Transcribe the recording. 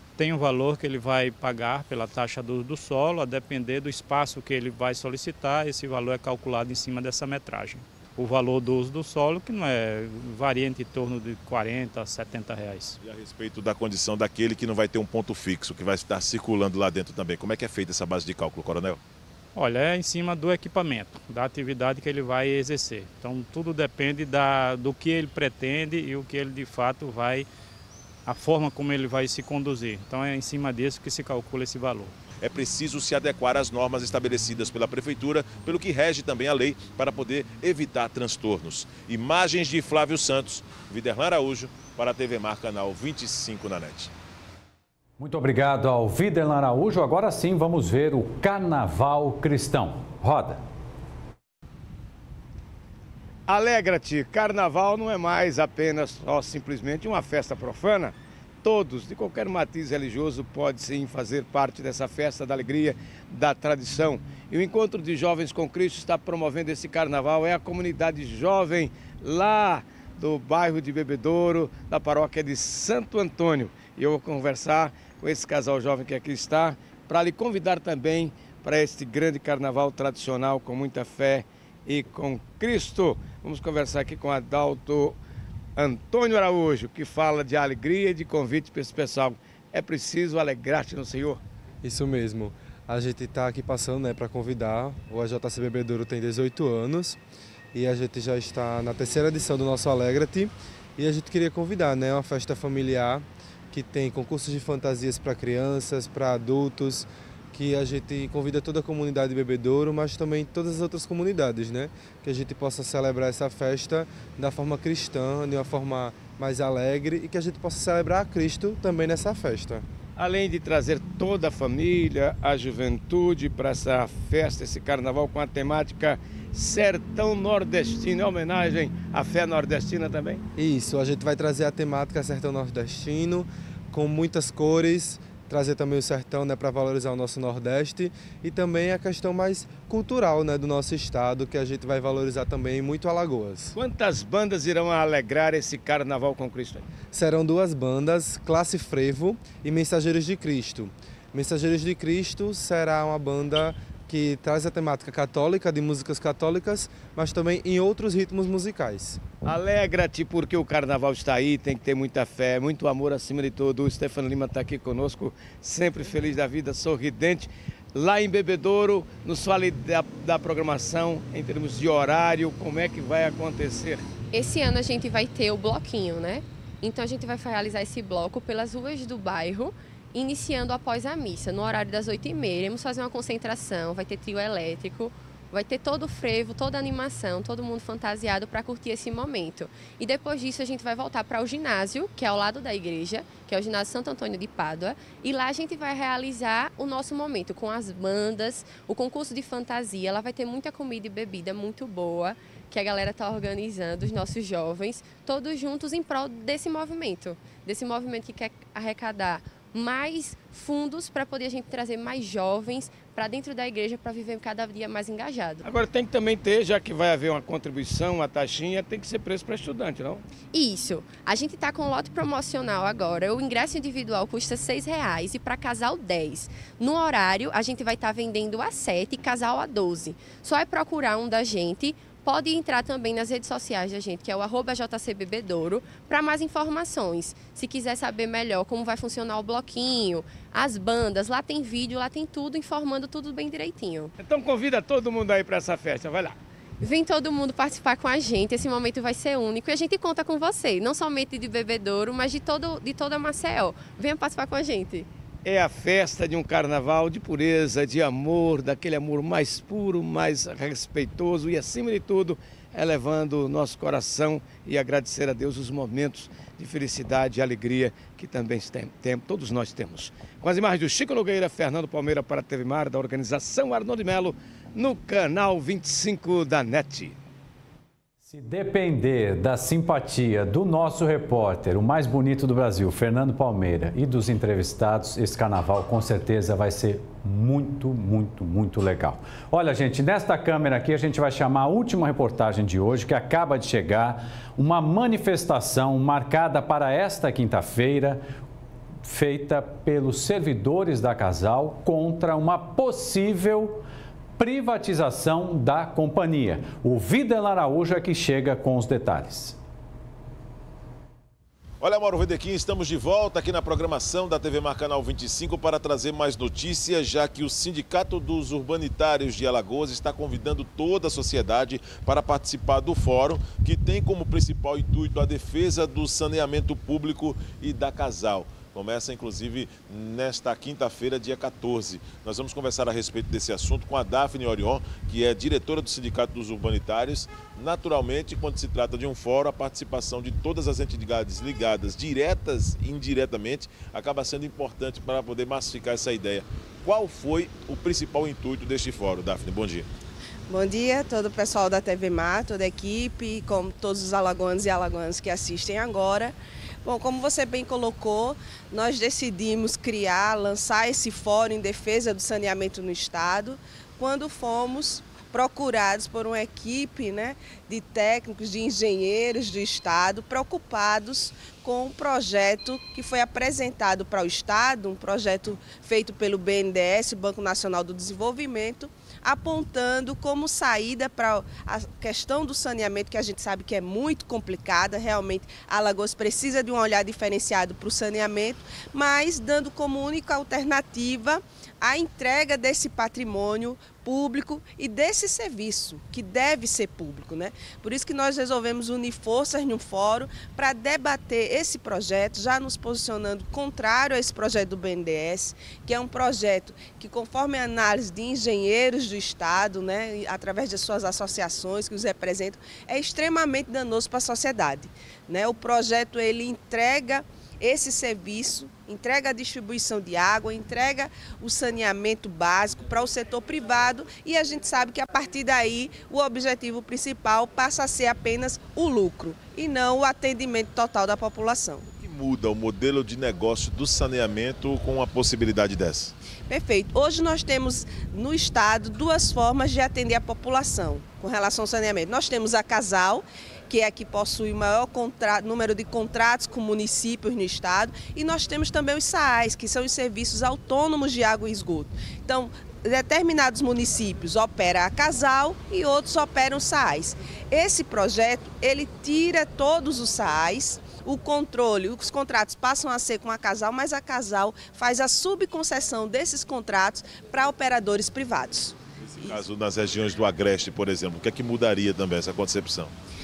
Tem um valor que ele vai pagar pela taxa do, do solo, a depender do espaço que ele vai solicitar, esse valor é calculado em cima dessa metragem. O valor do uso do solo, que não é, varia entre torno de 40 a 70 reais. E a respeito da condição daquele que não vai ter um ponto fixo, que vai estar circulando lá dentro também, como é que é feita essa base de cálculo, coronel? Olha, é em cima do equipamento, da atividade que ele vai exercer. Então tudo depende da, do que ele pretende e o que ele de fato vai a forma como ele vai se conduzir. Então é em cima disso que se calcula esse valor. É preciso se adequar às normas estabelecidas pela Prefeitura, pelo que rege também a lei, para poder evitar transtornos. Imagens de Flávio Santos, Viderlan Araújo, para a TV Mar, canal 25 na NET. Muito obrigado ao Viderlan Araújo. Agora sim vamos ver o Carnaval Cristão. Roda. Alegra-te, carnaval não é mais apenas só simplesmente uma festa profana. Todos, de qualquer matiz religioso, pode sim fazer parte dessa festa da alegria, da tradição. E o Encontro de Jovens com Cristo está promovendo esse carnaval. É a comunidade jovem lá do bairro de Bebedouro, da paróquia de Santo Antônio. E eu vou conversar com esse casal jovem que aqui está, para lhe convidar também para este grande carnaval tradicional com muita fé e com Cristo. Vamos conversar aqui com Adalto Antônio Araújo, que fala de alegria e de convite para esse pessoal. É preciso alegrar-te no Senhor. Isso mesmo. A gente está aqui passando né, para convidar. O AJC Bebedouro tem 18 anos e a gente já está na terceira edição do nosso Alegra-te. E a gente queria convidar, né? Uma festa familiar que tem concursos de fantasias para crianças, para adultos, que a gente convida toda a comunidade de Bebedouro, mas também todas as outras comunidades, né? Que a gente possa celebrar essa festa da forma cristã, de uma forma mais alegre e que a gente possa celebrar a Cristo também nessa festa além de trazer toda a família, a juventude para essa festa, esse carnaval com a temática Sertão Nordestino, em homenagem à fé nordestina também? Isso, a gente vai trazer a temática Sertão Nordestino com muitas cores, trazer também o sertão né, para valorizar o nosso Nordeste e também a questão mais cultural né, do nosso estado, que a gente vai valorizar também muito Alagoas. Quantas bandas irão alegrar esse Carnaval com Cristo? Serão duas bandas, Classe Frevo e Mensageiros de Cristo. Mensageiros de Cristo será uma banda que traz a temática católica, de músicas católicas, mas também em outros ritmos musicais. Alegra-te porque o carnaval está aí, tem que ter muita fé, muito amor acima de tudo. O Stefano Lima está aqui conosco, sempre feliz da vida, sorridente. Lá em Bebedouro, nos fale da, da programação, em termos de horário, como é que vai acontecer? Esse ano a gente vai ter o bloquinho, né? Então a gente vai realizar esse bloco pelas ruas do bairro iniciando após a missa, no horário das 8h30. Iremos fazer uma concentração, vai ter trio elétrico, vai ter todo o frevo, toda a animação, todo mundo fantasiado para curtir esse momento. E depois disso a gente vai voltar para o ginásio, que é ao lado da igreja, que é o ginásio Santo Antônio de Pádua, e lá a gente vai realizar o nosso momento com as bandas, o concurso de fantasia, lá vai ter muita comida e bebida muito boa que a galera está organizando, os nossos jovens, todos juntos em prol desse movimento, desse movimento que quer arrecadar mais fundos para poder a gente trazer mais jovens para dentro da igreja para viver cada dia mais engajado. Agora tem que também ter, já que vai haver uma contribuição, uma taxinha, tem que ser preço para estudante, não? Isso. A gente está com lote promocional agora. O ingresso individual custa R$ reais e para casal 10. No horário, a gente vai estar tá vendendo a 7 e casal a 12. Só é procurar um da gente pode entrar também nas redes sociais da gente, que é o arroba JCBBedouro, para mais informações. Se quiser saber melhor como vai funcionar o bloquinho, as bandas, lá tem vídeo, lá tem tudo, informando tudo bem direitinho. Então convida todo mundo aí para essa festa, vai lá. Vem todo mundo participar com a gente, esse momento vai ser único e a gente conta com você, não somente de Bebedouro, mas de, todo, de toda a Maceió. Venha participar com a gente é a festa de um carnaval de pureza, de amor, daquele amor mais puro, mais respeitoso e, acima de tudo, elevando o nosso coração e agradecer a Deus os momentos de felicidade e alegria que também tem, todos nós temos. Com as imagens do Chico Nogueira, Fernando Palmeira para a TV Mar, da organização Arnoldo Melo, no canal 25 da NET. Se depender da simpatia do nosso repórter, o mais bonito do Brasil, Fernando Palmeira, e dos entrevistados, esse carnaval com certeza vai ser muito, muito, muito legal. Olha, gente, nesta câmera aqui a gente vai chamar a última reportagem de hoje, que acaba de chegar, uma manifestação marcada para esta quinta-feira, feita pelos servidores da Casal contra uma possível privatização da companhia. O Vida Araújo é que chega com os detalhes. Olha, Mauro Vedequim, estamos de volta aqui na programação da TV Mar Canal 25 para trazer mais notícias, já que o Sindicato dos Urbanitários de Alagoas está convidando toda a sociedade para participar do fórum, que tem como principal intuito a defesa do saneamento público e da casal. Começa, inclusive, nesta quinta-feira, dia 14. Nós vamos conversar a respeito desse assunto com a Daphne Orion, que é diretora do Sindicato dos Urbanitários. Naturalmente, quando se trata de um fórum, a participação de todas as entidades ligadas, diretas e indiretamente, acaba sendo importante para poder massificar essa ideia. Qual foi o principal intuito deste fórum, Daphne? Bom dia. Bom dia a todo o pessoal da TV Mar, toda a equipe, como todos os alagoanos e alagoanas que assistem agora. Bom, como você bem colocou, nós decidimos criar, lançar esse fórum em defesa do saneamento no Estado, quando fomos procurados por uma equipe né, de técnicos, de engenheiros do Estado, preocupados com um projeto que foi apresentado para o Estado, um projeto feito pelo BNDES, Banco Nacional do Desenvolvimento, apontando como saída para a questão do saneamento, que a gente sabe que é muito complicada, realmente Alagoas precisa de um olhar diferenciado para o saneamento, mas dando como única alternativa a entrega desse patrimônio público e desse serviço, que deve ser público. Né? Por isso que nós resolvemos unir forças em um fórum para debater esse projeto, já nos posicionando contrário a esse projeto do BNDES, que é um projeto que, conforme a análise de engenheiros do Estado, né, através de suas associações que os representam, é extremamente danoso para a sociedade. Né? O projeto ele entrega esse serviço, entrega a distribuição de água, entrega o saneamento básico para o setor privado e a gente sabe que a partir daí o objetivo principal passa a ser apenas o lucro e não o atendimento total da população. O que muda o modelo de negócio do saneamento com a possibilidade dessa? Perfeito. Hoje nós temos no estado duas formas de atender a população com relação ao saneamento. Nós temos a Casal, que é a que possui o maior número de contratos com municípios no estado, e nós temos também os SAAs, que são os serviços autônomos de água e esgoto. Então, determinados municípios operam a casal e outros operam SAAs. Esse projeto, ele tira todos os SAAs, o controle, os contratos passam a ser com a casal, mas a casal faz a subconcessão desses contratos para operadores privados. Nesse caso, nas regiões do Agreste, por exemplo, o que é que mudaria também essa concepção?